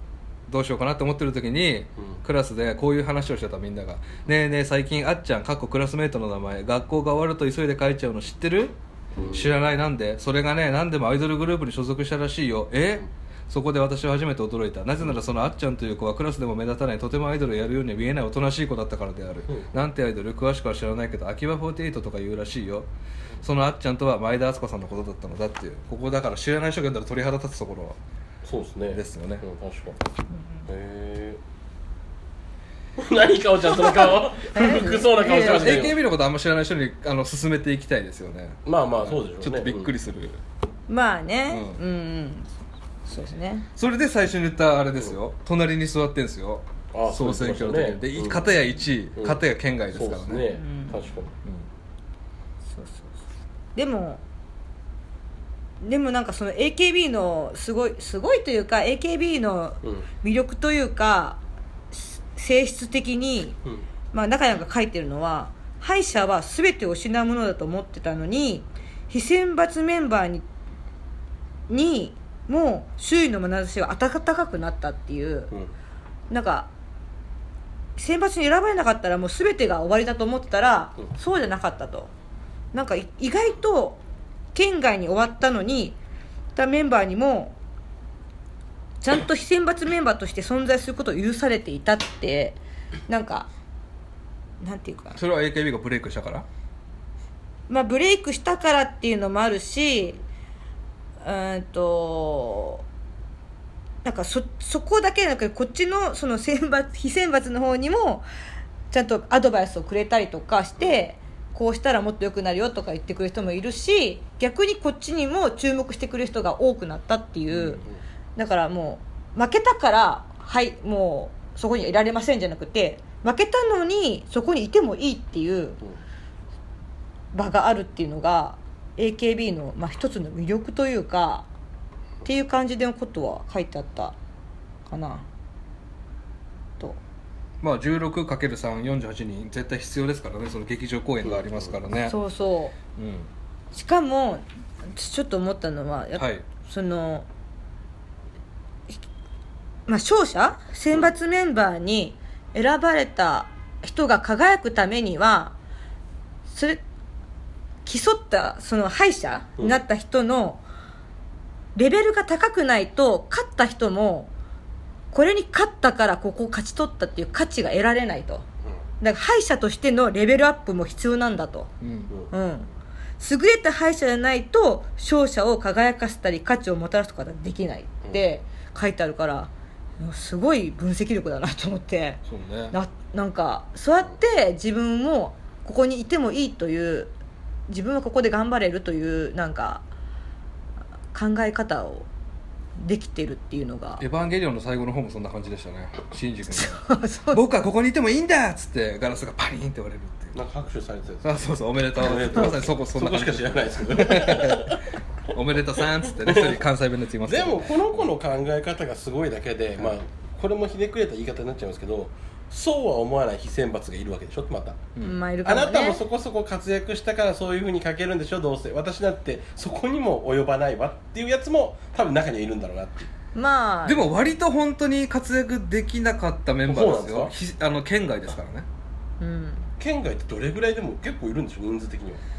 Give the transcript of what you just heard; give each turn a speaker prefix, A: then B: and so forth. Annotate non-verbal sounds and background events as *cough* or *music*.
A: どうしようかなって思ってる時に、クラスでこういう話をしてたみんなが「ねえねえ最近あっちゃんかっこクラスメートの名前学校が終わると急いで書いちゃうの知ってる、知らない。なんで？それがね何でもアイドルグループに所属したらしいよ。え、そこで私は初めて驚いた。なぜならそのあっちゃんという子はクラスでも目立たないとてもアイドルをやるようには見えないおとなしい子だったからである、
B: うん。
A: なんてアイドル詳しくは知らないけど秋葉48とか言うらしいよ。そのあっちゃんとは前田敦子さんのことだったのだっていう。ここだから知らない人がいたら鳥肌立つところ
B: そうですね。
A: ですよね。
B: うん確かに。へえ *laughs* 何かおちゃんその顔？*laughs* 不服そうな顔してましたけど
A: AKB のことあんま知らない人にあの進めていきたいですよね。
B: まあまあそうでしょうね。
A: ちょっとびっくりする、
C: まあね。
A: う
C: うんんうんそうですね。
A: それで最初に言ったあれですよ、隣に座ってんですよ。
B: あ
A: 総選挙の時に。で
B: そうですね。
A: 片や1位、
B: うん。
A: 片や県外ですからね。
B: そうですね。
C: うん。
B: 確かに。
C: そうそうそう。でもでもなんかその AKB のすごいすごいというか AKB の
B: うん。
C: 魅力というかす性質的に、
B: うん。
C: まあ、中山が書いてるのは敗者は全てを失うものだと思ってたのに非選抜メンバーににもう周囲の眼差しが温かくなったっていう
B: うん。
C: なんか選抜に選ばれなかったらもう全てが終わりだと思ってたら、
B: うん。
C: そうじゃなかったと。なんかい意外と県外に終わったのにたメンバーにもちゃんと非選抜メンバーとして存在することを許されていたってなんかなんていうか。
A: それは AKB がブレイクしたから？
C: まあ、ブレイクしたからっていうのもあるしうーんとなんかそそこだけじゃなくてこっちのその選抜非選抜の方にもちゃんとアドバイスをくれたりとかしてこうしたらもっと良くなるよとか言ってくれる人もいるし逆にこっちにも注目してくれる人が多くなったっていう、だからもう負けたからはいもうそこにはいられませんじゃなくて負けたのにそこにいてもいいっていう場があるっていうのが AKB の、まあ、一つの魅力というかっていう感じでのことは書いてあったかな。と。
A: まあ 16×348 人絶対必要ですからね。その劇場公演がありますからね。
C: そうそう。
A: うん。
C: しかも私ちょっと思ったのはやっぱ、
A: はい。
C: その、まあ、勝者選抜メンバーに選ばれた人が輝くためにはそれ競ったその敗者になった人のレベルが高くないと勝った人もこれに勝ったからここを勝ち取ったっていう価値が得られないと。だから敗者としてのレベルアップも必要なんだと。
A: うん。
C: うん、優れた敗者じゃないと勝者を輝かせたり価値をもたらすことができないって書いてあるからすごい分析力だなと思って。
A: そうね。
C: ななんかそうやって自分もここにいてもいいという自分はここで頑張れるというなんか考え方をできてるっていうのが。
A: エヴァンゲリオンの最後の方もそんな感じでしたね。シンジ君が。
C: そう
A: 僕はここにいてもいいんだっつってガラスがパリンって割れるっていう。
B: なんか拍手されてた
A: あそうそうおめでとう。まさにそこそんな感じ。
B: そこしか知らないですけどね。*laughs*
A: おめでとうさんっつってね *laughs* 一人関西弁でついますけど。
B: でもこの子の考え方がすごいだけで、まあこれもひねくれた言い方になっちゃいますけどそうは思わない非選抜がいるわけでしょまた、
A: うん。
C: まあいるかもね。
B: あなたもそこそこ活躍したからそういうふうに書けるんでしょどうせ。私だってそこにも及ばないわっていうやつも多分中にはいるんだろうなっていう。
C: まあ。
A: でも割と本当に活躍できなかったメンバーです
B: そうなん
A: よ。ひあの県外ですからね。
C: うん。
B: 県外ってどれぐらいでも結構いるんでしょ人数的には。